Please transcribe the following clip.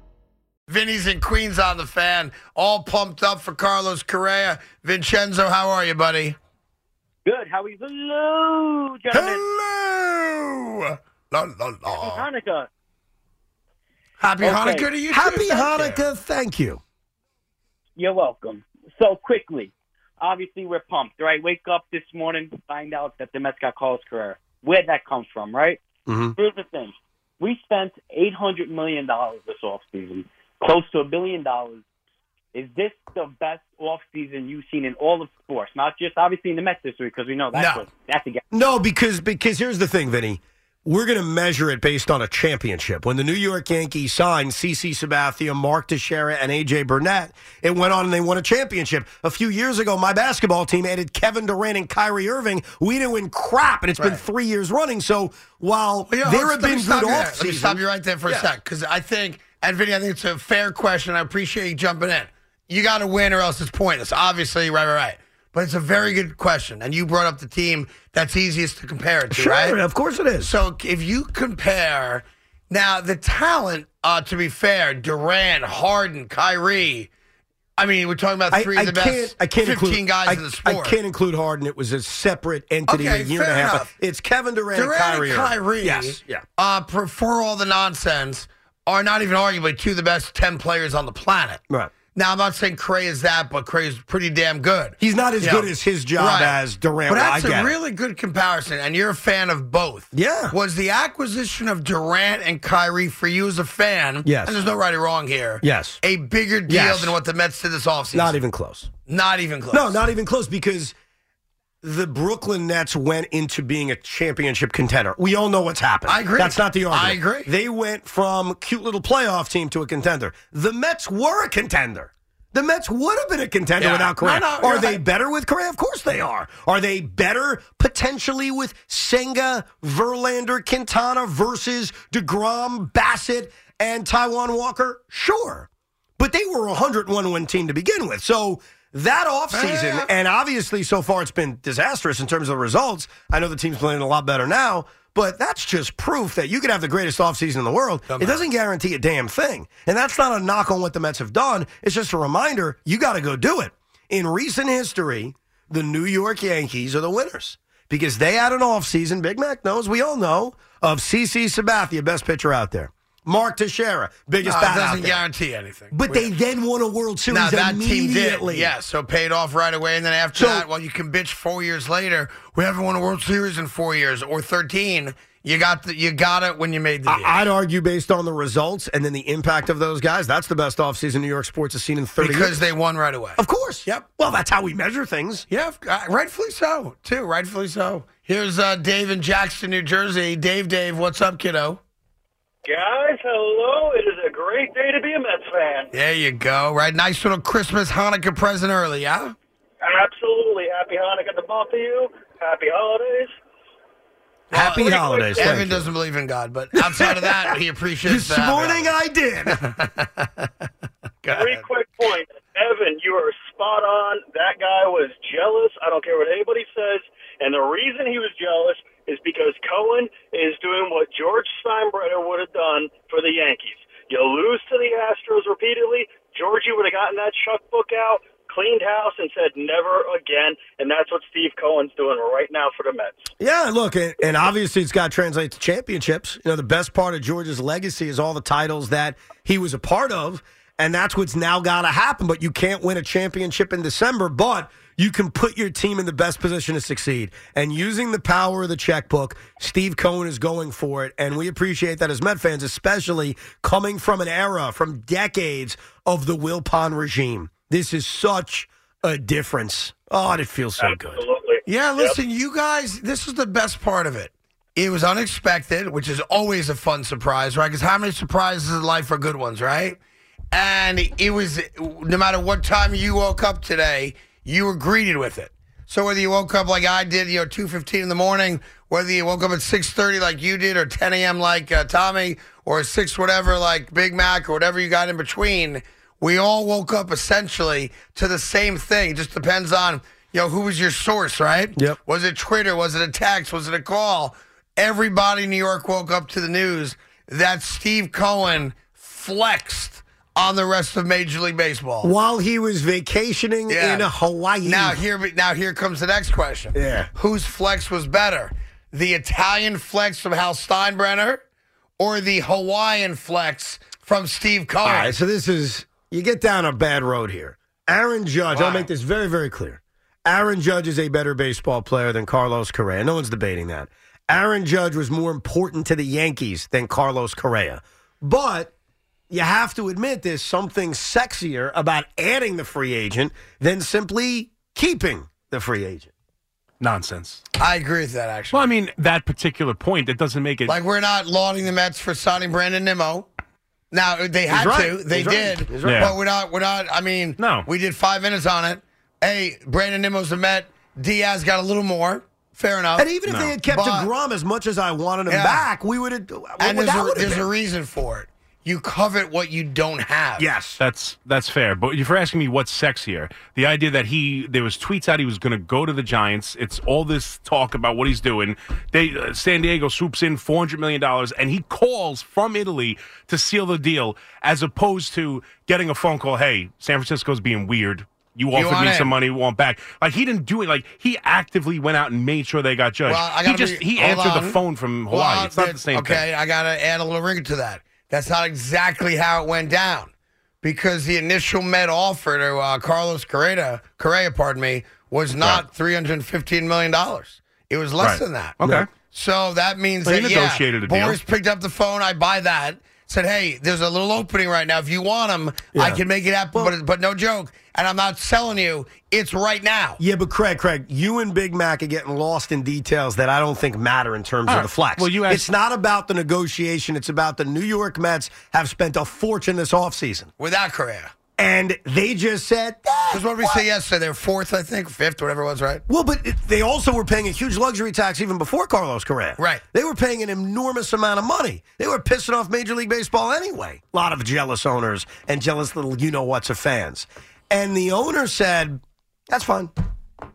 Vinny's in Queens on the fan, all pumped up for Carlos Correa. Vincenzo, how are you, buddy? Good. How are you? Hello, gentlemen. Hello! La, la, la. Happy Hanukkah. Happy Okay. Hanukkah to you. too. Happy Thank you. Hanukkah. Thank you. You're welcome. So quickly, obviously we're pumped, right? Wake up this morning, find out that the Mets got Carlos Carrera. Where'd that come from, right? Mhm. Here's the thing: we spent eight hundred million dollars this offseason, close to a billion dollars. Is this the best offseason you've seen in all of sports? Not just obviously in the Mets history, because we know that's No. what, that's a guess. No, because because here's the thing, Vinny. We're going to measure it based on a championship. When the New York Yankees signed CC Sabathia, Mark Teixeira, and AJ Burnett, it went on and they won a championship. A few years ago, my basketball team added Kevin Durant and Kyrie Irving. We didn't win crap, and it's been Right. three years running. So while Well, you know, there let's- have let me been stop good you there. Let me stop you offseasons, right there for a Yeah. sec, because I think, and Vinny, I think it's a fair question. I appreciate you jumping in. You got to win, or else it's pointless. Obviously, right, right, right. But it's a very good question, and you brought up the team that's easiest to compare it to, sure, right? of course it is. So if you compare now the talent, uh, to be fair, Durant, Harden, Kyrie. I mean, we're talking about I, three I of the best can't. I can't 15 include, guys I, in the sport. I can't include Harden. It was a separate entity Okay, a year and a fair half. enough. It's Kevin Durant, Durant and Kyrie. and Irving. Kyrie, Yes. Yeah. uh, for, for all the nonsense, are not even arguably two of the best 10 players on the planet. Right. Now, I'm not saying Cray is that, but Cray is pretty damn good. He's not as You good know, as his job right. as Durant. But Well, that's I get a it. really good comparison, and you're a fan of both. Yeah. Was the acquisition of Durant and Kyrie for you as a fan, Yes. and there's no right or wrong here, Yes. a bigger deal Yes. than what the Mets did this offseason? Not even close. Not even close. No, not even close because the Brooklyn Nets went into being a championship contender. We all know what's happened. I agree. That's not the argument. I agree. They went from cute little playoff team to a contender. The Mets were a contender. The Mets would have been a contender Yeah. without Correa. No, no, are you're they right. better with Correa? Of course they are. Are they better potentially with Senga, Verlander, Quintana versus DeGrom, Bassett, and Taiwan Walker? Sure. But they were a 101 win team to begin with. So that offseason, Yeah. and obviously so far it's been disastrous in terms of the results. I know the team's playing a lot better now, but that's just proof that you could have the greatest offseason in the world. It doesn't guarantee a damn thing. And that's not a knock on what the Mets have done. It's just a reminder you got to go do it. In recent history, the New York Yankees are the winners because they had an offseason, Big Mac knows, we all know, of CC Sabathia, best pitcher out there. Mark Teixeira, biggest No, it bat out doesn't there. guarantee anything. But they then won a World Series Now that team did, immediately. yeah. So paid off right away, and then after So- that, well, you can bitch four years later. We haven't won a World Series in four years or thirteen. You got the, you got it when you made the deal. I- I'd argue based on the results and then the impact of those guys, that's the best offseason New York sports has seen in 30 because years. they won right away. of course. Yep. Well, that's how we measure things. Yeah, f- uh, rightfully so, too. Rightfully so. Here's uh, Dave in Jackson, New Jersey. Dave, Dave, what's up, kiddo? Guys, hello. It is a great day to be a Mets fan. There you go. Right, nice little Christmas Hanukkah present early, yeah. Absolutely. Happy Hanukkah to both of you. Happy holidays. Happy Well, holidays. Thank Evan you. doesn't believe in God, but outside of that, he appreciates This that. morning I did. Go Three ahead. quick points. Evan, you are spot on. That guy was jealous. I don't care what anybody says. And the reason he was jealous is because Cohen is doing what George Steinbrenner would have done for the Yankees. You lose to the Astros repeatedly. Georgie would have gotten that chuck book out, cleaned house, and said never again. And that's what Steve Cohen's doing right now for the Mets. Yeah, look, and, and obviously it's got to translate to championships. You know, the best part of George's legacy is all the titles that he was a part of, and that's what's now got to happen. But you can't win a championship in December, but you can put your team in the best position to succeed. And using the power of the checkbook, Steve Cohen is going for it, and we appreciate that as Met fans, especially coming from an era, from decades of the Wilpon regime. This is such a difference. Oh, and it feels so good. Absolutely. Yeah, listen, you guys, this is the best part of it. It was unexpected, which is always a fun surprise, right? Because how many surprises in life are good ones, right? and it was no matter what time you woke up today, you were greeted with it. So whether you woke up like I did, you know, two fifteen in the morning, whether you woke up at six thirty like you did, or ten a.m. like uh, Tommy, or six whatever like Big Mac, or whatever you got in between, we all woke up essentially to the same thing. It just depends on you know who was your source, right? Yep. Was it Twitter? Was it a text? Was it a call? Everybody in New York woke up to the news that Steve Cohen flexed on the rest of Major League Baseball. While he was vacationing Yeah. in Hawaii. Now here, now here comes the next question. Yeah. whose flex was better, the Italian flex from Hal Steinbrenner, or the Hawaiian flex from Steve Cohen? All right, so this is you get down a bad road here. Aaron Judge, I'll Wow. make this very, very clear. Aaron Judge is a better baseball player than Carlos Correa. No one's debating that. Aaron Judge was more important to the Yankees than Carlos Correa. But you have to admit there's something sexier about adding the free agent than simply keeping the free agent. Nonsense. I agree with that actually. Well, I mean, that particular point, that doesn't make it. Like we're not lauding the Mets for signing Brandon Nimmo. Now they had right. to, they He's right. did, He's right. but we're not. We're not. I mean, No. we did five minutes on it. Hey, Brandon Nimmo's a Met. Diaz got a little more. Fair enough. And even if No. they had kept But- DeGrom as much as I wanted him Yeah. back, we would have. and there's, that a, would have there's been. a reason for it. You covet what you don't have. yes. That's that's fair, but if you're asking me what's sexier, the idea that he there was tweets out he was going to go to the Giants. It's all this talk about what he's doing. They uh, San Diego swoops in four hundred million dollars, and he calls from Italy to seal the deal, as opposed to getting a phone call. Hey, San Francisco's being weird. You offered want me in?" some money, want back? Like he didn't do it. Like he actively went out and made sure they got judged. Well, I he gotta just be- he hold answered on. the phone from Hawaii. Well, it's not that- the same okay, thing. I gotta add a little wrinkle to that. That's not exactly how it went down, because the initial Met offer to uh, Carlos Correa, Correa, pardon me, was not three hundred fifteen million dollars. It was less Right. than that. Okay. So that means Well, he that yeah, negotiated a deal. Boris picked up the phone. I buy that. Said, hey, there's a little opening right now. If you want them, I Yeah. can make it happen. but, but no joke. And I'm not selling you. It's right now. Yeah, but Craig, Craig, you and Big Mac are getting lost in details that I don't think matter in terms of the flex. Well, you asked- it's not about the negotiation. It's about the New York Mets have spent a fortune this offseason. Without Correa. And they just said, "Ah, Because what did we say yesterday? They're fourth, I think, fifth, whatever it was, right? well, but it- they also were paying a huge luxury tax even before Carlos Correa. Right. They were paying an enormous amount of money. They were pissing off Major League Baseball anyway. A lot of jealous owners and jealous little you know what's of fans. And the owner said, that's fine.